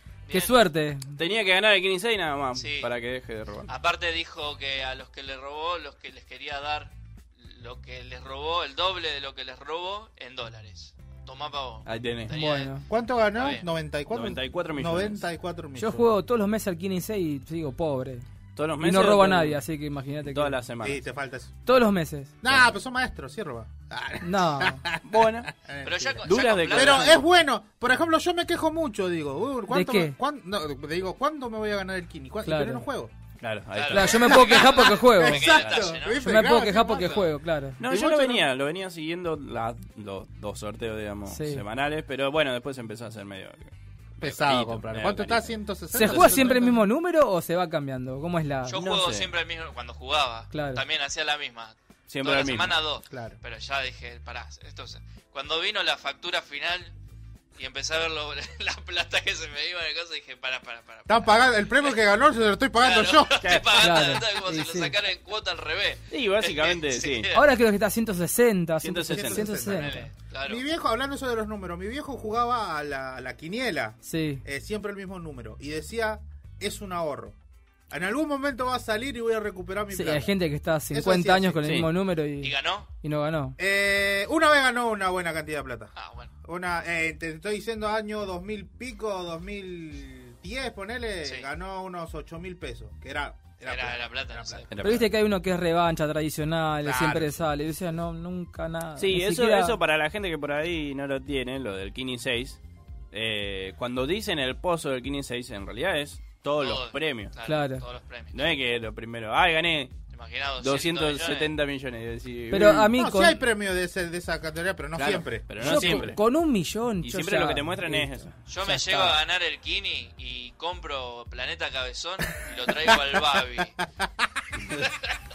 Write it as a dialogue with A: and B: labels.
A: Qué suerte.
B: Tenía que ganar el Kini 6 nada más
C: Sí.
B: para que deje de robar.
C: Aparte dijo que a los que le robó, los que les quería dar lo que les robó, el doble de lo que les robó en dólares. Tomá pa' vos.
B: Ahí tenés.
C: Tenía-
A: Bueno.
D: ¿Cuánto
C: Está
D: ganó?
C: bien.
D: 94,
B: 94 millones.
D: 94 millones.
A: Yo juego todos los meses al Kini 6 y sigo pobre.
B: Todos los
A: Y
B: meses.
A: no robo a
B: todas-
A: nadie, así que imagínate que.
B: Todas las semanas.
D: Sí, te falta eso.
A: Todos los meses.
D: Nah, pero son maestros, sí roba. Ah,
A: No.
B: Bueno.
D: eh,
C: Pero ya,
D: sí.
C: con- ya
B: Duras
C: con plata-
D: Pero es bueno. Por ejemplo, yo me quejo mucho, digo. uh, ¿cuánto
A: ¿De qué?
D: me- cuán- no, digo, ¿cuándo me voy a ganar el Kini? ¿Cuándo?
A: Claro.
D: Pero no juego.
B: Claro, ahí está.
A: Claro, yo me puedo quejar porque juego.
C: Pequeño
D: Exacto.
C: detalle, ¿no?
D: ¿viste?
A: Yo me puedo
D: Claro,
A: quejar
D: sí
A: porque
D: pasa.
A: juego, claro.
B: No,
D: Y
B: yo
D: mucho
B: lo venía, lo venía siguiendo la- los dos sorteos, digamos,
A: Sí.
B: semanales, pero bueno, después empezó a ser medio...
D: Pesado
B: Poquito,
D: comprar.
B: medio
D: ¿Cuánto está?
B: carito.
D: 160.
A: ¿Se juega
D: 130.
A: siempre el mismo número o se va cambiando? ¿Cómo es la.?
C: Yo
B: No
C: juego
B: sé.
C: siempre el mismo cuando jugaba.
A: Claro.
C: También hacía la misma.
B: Siempre
C: Toda
B: el
C: la
B: mismo.
C: semana dos.
D: Claro.
C: Pero ya dije, pará, esto se- Cuando vino la factura final y empecé a ver lo- la plata que se me iba de cosa, dije, pará, pará, pará. pará.
D: Están pagando, el premio que ganó se lo estoy pagando
C: Claro,
D: yo.
C: estoy pagando,
A: Claro.
C: ¿verdad? como
A: Y
C: si
A: sí.
C: lo sacara en cuota al revés.
B: Sí, básicamente, sí.
A: Ahora creo que está a 160.
B: 160.
A: 160.
C: Claro.
D: Mi viejo, hablando eso de los números, mi viejo jugaba a la, a la quiniela,
A: Sí.
D: eh, siempre el mismo número, y decía, es un ahorro. En algún momento va a salir y voy a recuperar mi
A: Sí,
D: plata.
A: hay gente que está a
D: sí,
A: 50 años
D: sí,
A: con el
B: sí.
A: mismo número
C: ¿Y
A: y,
C: ganó?
A: y no ganó.
D: Eh, una vez ganó una buena cantidad de plata.
C: Ah, bueno.
D: Una, eh, te estoy diciendo año 2000 pico, 2010, ponele,
C: Sí.
D: ganó unos 8 mil pesos, que era...
C: Era la plata, no sé.
B: Era
A: Pero viste que hay uno que es revancha tradicional,
D: Claro.
A: siempre sale. Y dice, no, nunca nada.
B: Sí,
A: Ah, Ni
B: eso,
A: siquiera-
B: eso para la gente que por ahí no lo tiene, lo del Kini 6, eh, cuando dicen el pozo del Kini 6, en realidad es todos los
C: Todo,
B: premios.
A: Claro.
C: Todos los premios.
B: No es que lo primero, ay, gané
C: Imaginaos.
B: 270 millones. y decís,
A: Pero
B: "Uy".
A: a mí
D: No,
A: con,
D: sí hay premio de, ese- de esa categoría, pero no
B: Claro,
D: siempre.
B: Pero
A: yo
B: no
A: con-
B: siempre.
A: con un millón.
B: Y
A: yo
B: siempre
A: ya-
B: lo que te muestran es
A: listo.
B: eso.
C: Yo
A: Ya
C: me
A: está.
C: llego a ganar el Kini y compro Planeta Cabezón y lo traigo al Babi.